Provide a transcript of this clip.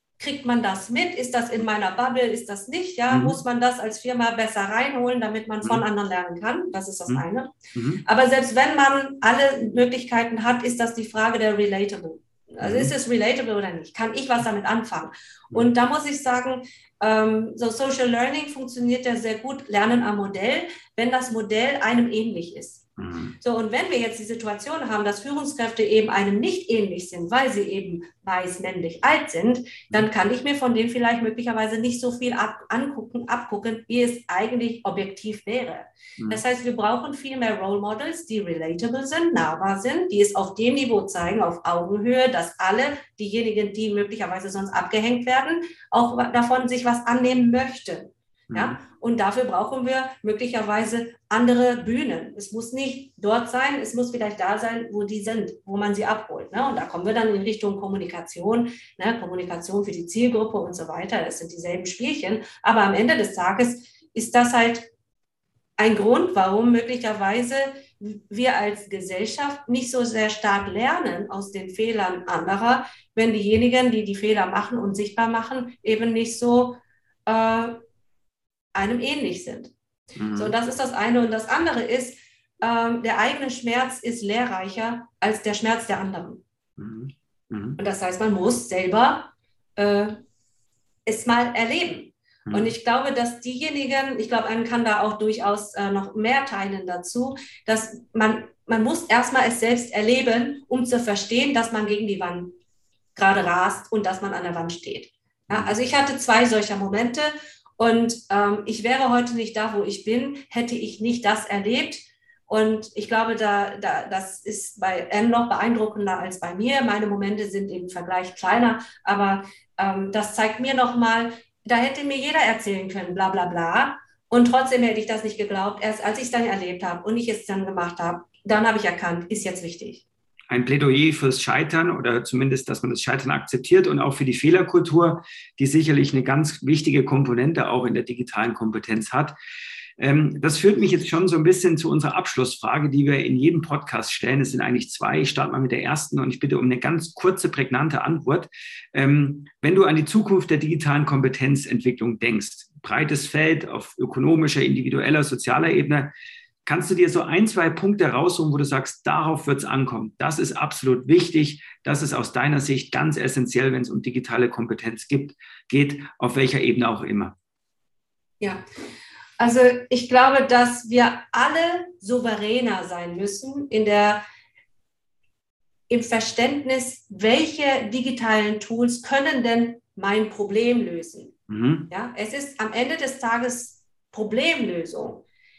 kriegt man das mit? Ist das in meiner Bubble? Ist das nicht? Ja, mhm. muss man das als Firma besser reinholen, damit man von mhm. anderen lernen kann? Das ist das mhm. eine. Mhm. Aber selbst wenn man alle Möglichkeiten hat, ist das die Frage der Relatable. Also ist es relatable oder nicht? Kann ich was damit anfangen? Und da muss ich sagen, ähm, so Social Learning funktioniert ja sehr gut, Lernen am Modell, wenn das Modell einem ähnlich ist. Mhm. So, und wenn wir jetzt die Situation haben, dass Führungskräfte eben einem nicht ähnlich sind, weil sie eben weiß, männlich, alt sind, dann kann ich mir von denen vielleicht möglicherweise nicht so viel ab, angucken, abgucken, wie es eigentlich objektiv wäre. Mhm. Das heißt, wir brauchen viel mehr Role Models, die relatable sind, nahbar sind, die es auf dem Niveau zeigen, auf Augenhöhe, dass alle diejenigen, die möglicherweise sonst abgehängt werden, auch davon sich was annehmen möchten. Ja? Mhm. Und dafür brauchen wir möglicherweise andere Bühnen. Es muss nicht dort sein, es muss vielleicht da sein, wo die sind, wo man sie abholt. Ne? Und da kommen wir dann in Richtung Kommunikation, ne? Kommunikation für die Zielgruppe und so weiter. Das sind dieselben Spielchen. Aber am Ende des Tages ist das halt ein Grund, warum möglicherweise wir als Gesellschaft nicht so sehr stark lernen aus den Fehlern anderer, wenn diejenigen, die die Fehler machen und sichtbar machen, eben nicht so äh, einem ähnlich sind. Mhm. So, das ist das eine. Und das andere ist, ähm, der eigene Schmerz ist lehrreicher als der Schmerz der anderen. Mhm. Mhm. Und das heißt, man muss selber äh, es mal erleben. Mhm. Und ich glaube, dass diejenigen, ich glaube, man kann da auch durchaus äh, noch mehr teilen dazu, dass man, man muss erstmal es selbst erleben, um zu verstehen, dass man gegen die Wand gerade rast und dass man an der Wand steht. Ja, mhm. also ich hatte zwei solcher Momente und ähm, ich wäre heute nicht da, wo ich bin, hätte ich nicht das erlebt. Und ich glaube, da, da, das ist bei M noch beeindruckender als bei mir. Meine Momente sind im Vergleich kleiner, aber ähm, das zeigt mir nochmal, da hätte mir jeder erzählen können, bla bla bla. Und trotzdem hätte ich das nicht geglaubt. Erst als ich es dann erlebt habe und ich es dann gemacht habe, dann habe ich erkannt, ist jetzt wichtig. Ein Plädoyer fürs Scheitern oder zumindest, dass man das Scheitern akzeptiert und auch für die Fehlerkultur, die sicherlich eine ganz wichtige Komponente auch in der digitalen Kompetenz hat. Ähm, das führt mich jetzt schon so ein bisschen zu unserer Abschlussfrage, die wir in jedem Podcast stellen. Es sind eigentlich zwei. Ich starte mal mit der ersten und ich bitte um eine ganz kurze, prägnante Antwort. Ähm, wenn du an die Zukunft der digitalen Kompetenzentwicklung denkst, breites Feld auf ökonomischer, individueller, sozialer Ebene, Kannst du dir so ein, zwei Punkte rausholen, wo du sagst, darauf wird es ankommen? Das ist absolut wichtig. Das ist aus deiner Sicht ganz essentiell, wenn es um digitale Kompetenz gibt, geht, auf welcher Ebene auch immer. Ja, also ich glaube, dass wir alle souveräner sein müssen in der, im Verständnis, welche digitalen Tools können denn mein Problem lösen. Mhm. Ja, es ist am Ende des Tages Problemlösung.